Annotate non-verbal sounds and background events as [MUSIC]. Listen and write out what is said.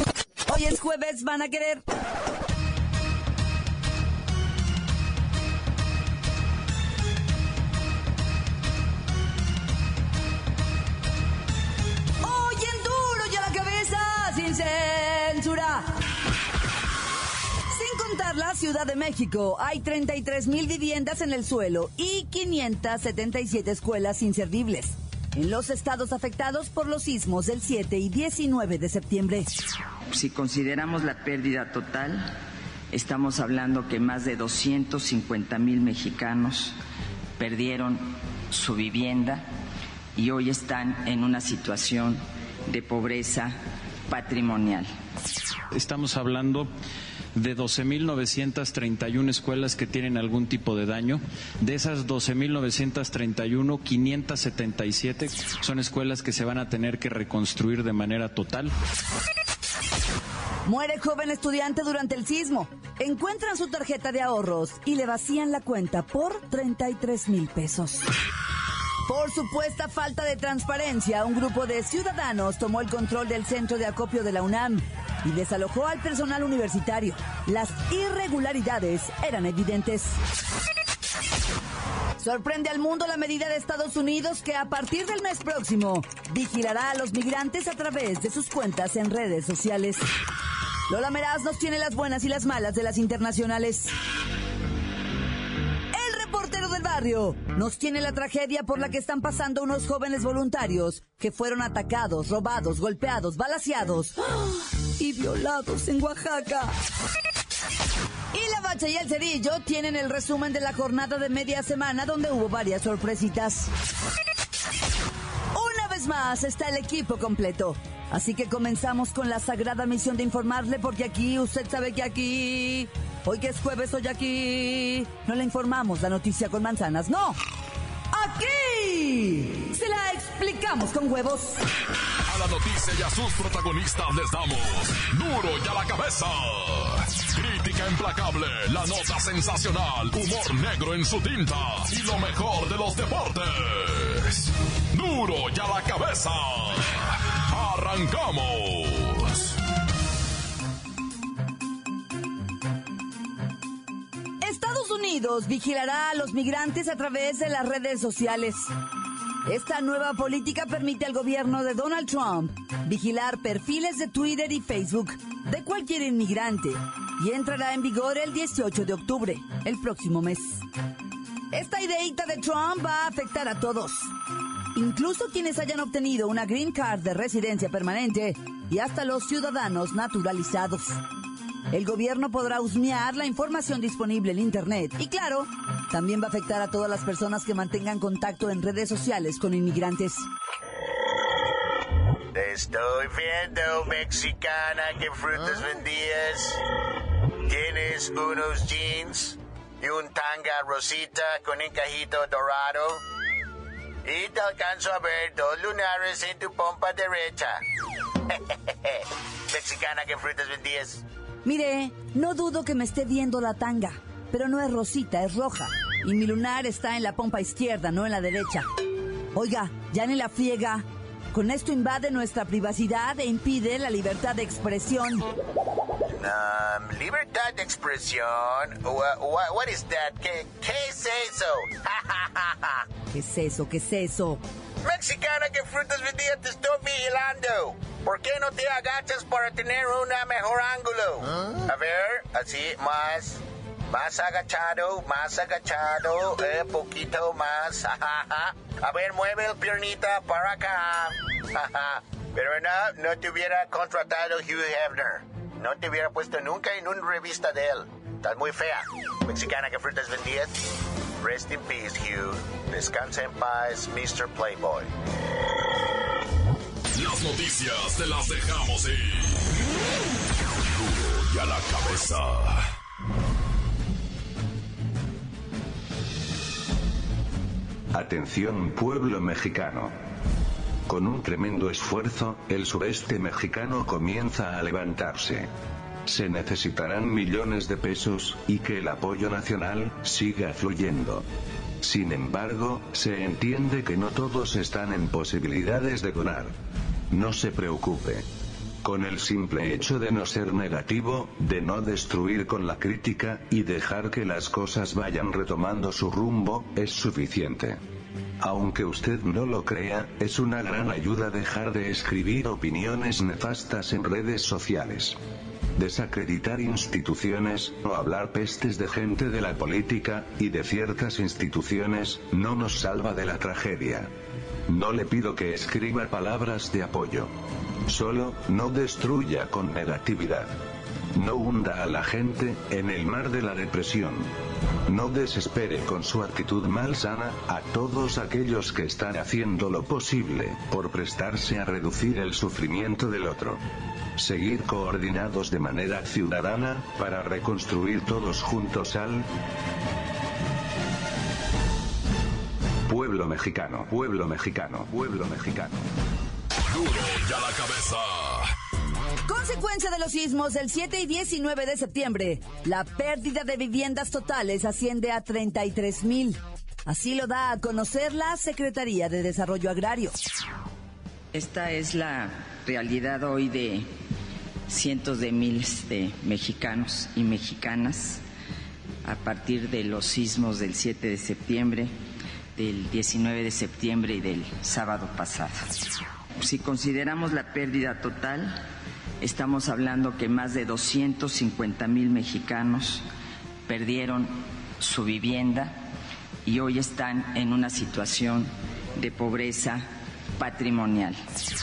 Hoy es jueves, van a querer. Hoy en duro y a la cabeza, sin censura. Sin contar la Ciudad de México, hay 33 mil viviendas en el suelo y 577 escuelas inservibles en los estados afectados por los sismos del 7 y 19 de septiembre. Si consideramos la pérdida total, estamos hablando que más de 250 mil mexicanos perdieron su vivienda y hoy están en una situación de pobreza patrimonial. Estamos hablando de 12.931 escuelas que tienen algún tipo de daño. De esas 12.931, 577 son escuelas que se van a tener que reconstruir de manera total. Muere joven estudiante durante el sismo. Encuentran su tarjeta de ahorros y le vacían la cuenta por 33 mil pesos. Por supuesta falta de transparencia, un grupo de ciudadanos tomó el control del centro de acopio de la UNAM y desalojó al personal universitario. Las irregularidades eran evidentes. Sorprende al mundo la medida de Estados Unidos que a partir del mes próximo vigilará a los migrantes a través de sus cuentas en redes sociales. Lola Meraz nos tiene las buenas y las malas de las internacionales. El reportero del barrio nos tiene la tragedia por la que están pasando unos jóvenes voluntarios que fueron atacados, robados, golpeados, balaseados y violados en Oaxaca. Y la bacha y el cerillo tienen el resumen de la jornada de media semana donde hubo varias sorpresitas. Una vez más está el equipo completo. Así que comenzamos con la sagrada misión de informarle porque aquí, usted sabe que aquí, hoy que es jueves, hoy aquí, no le informamos la noticia con manzanas, no. Aquí se la explicamos con huevos. La noticia y a sus protagonistas les damos duro y a la cabeza. Crítica implacable, la nota sensacional, humor negro en su tinta y lo mejor de los deportes. Duro y a la cabeza. Arrancamos. Estados Unidos vigilará a los migrantes a través de las redes sociales. Esta nueva política permite al gobierno de Donald Trump vigilar perfiles de Twitter y Facebook de cualquier inmigrante y entrará en vigor el 18 de octubre, el próximo mes. Esta ideita de Trump va a afectar a todos, incluso quienes hayan obtenido una green card de residencia permanente y hasta los ciudadanos naturalizados. El gobierno podrá husmear la información disponible en Internet y claro, también va a afectar a todas las personas que mantengan contacto en redes sociales con inmigrantes. Te estoy viendo, mexicana, que frutas vendías. Tienes unos jeans y un tanga rosita con encajito dorado. Y te alcanzo a ver dos lunares en tu pompa derecha. [LAUGHS] mexicana, que frutas vendías. Mire, no dudo que me esté viendo la tanga, pero no es rosita, es roja. Y mi lunar está en la pompa izquierda, no en la derecha. Oiga, ya ni la friega. Con esto invade nuestra privacidad e impide la libertad de expresión. Um, libertad de expresión. Wha- wha- what is that? ¿Qué, qué es eso? [LAUGHS] ¿Qué es eso? ¿Qué es eso? Mexicana, que frutas vendías te estoy vigilando. ¿Por qué no te agachas para tener un mejor ángulo? A ver, así, más. Más agachado, más agachado, eh, poquito más. [LAUGHS] A ver, mueve el piernita para acá. [LAUGHS] Pero no, no te hubiera contratado Hugh Hefner. No te hubiera puesto nunca en una revista de él. Estás muy fea. Mexicana, que frutas vendías? Rest in peace, Hugh. Descansa en paz, Mr. Playboy. Las noticias te las dejamos ir. Y a la cabeza. Atención pueblo mexicano. Con un tremendo esfuerzo, el sureste mexicano comienza a levantarse. Se necesitarán millones de pesos, y que el apoyo nacional siga fluyendo. Sin embargo, se entiende que no todos están en posibilidades de donar. No se preocupe. Con el simple hecho de no ser negativo, de no destruir con la crítica, y dejar que las cosas vayan retomando su rumbo, es suficiente. Aunque usted no lo crea, es una gran ayuda dejar de escribir opiniones nefastas en redes sociales. Desacreditar instituciones, o hablar pestes de gente de la política, y de ciertas instituciones, no nos salva de la tragedia. No le pido que escriba palabras de apoyo. Solo, no destruya con negatividad. No hunda a la gente en el mar de la depresión. No desespere con su actitud malsana a todos aquellos que están haciendo lo posible por prestarse a reducir el sufrimiento del otro. Seguir coordinados de manera ciudadana para reconstruir todos juntos al pueblo mexicano, pueblo mexicano, pueblo mexicano. Duro ya la cabeza. Consecuencia de los sismos del 7 y 19 de septiembre, la pérdida de viviendas totales asciende a 33 mil. Así lo da a conocer la Secretaría de Desarrollo Agrario. Esta es la realidad hoy de cientos de miles de mexicanos y mexicanas a partir de los sismos del 7 de septiembre, del 19 de septiembre y del sábado pasado. Si consideramos la pérdida total, estamos hablando que más de 250 mil mexicanos perdieron su vivienda y hoy están en una situación de pobreza patrimonial.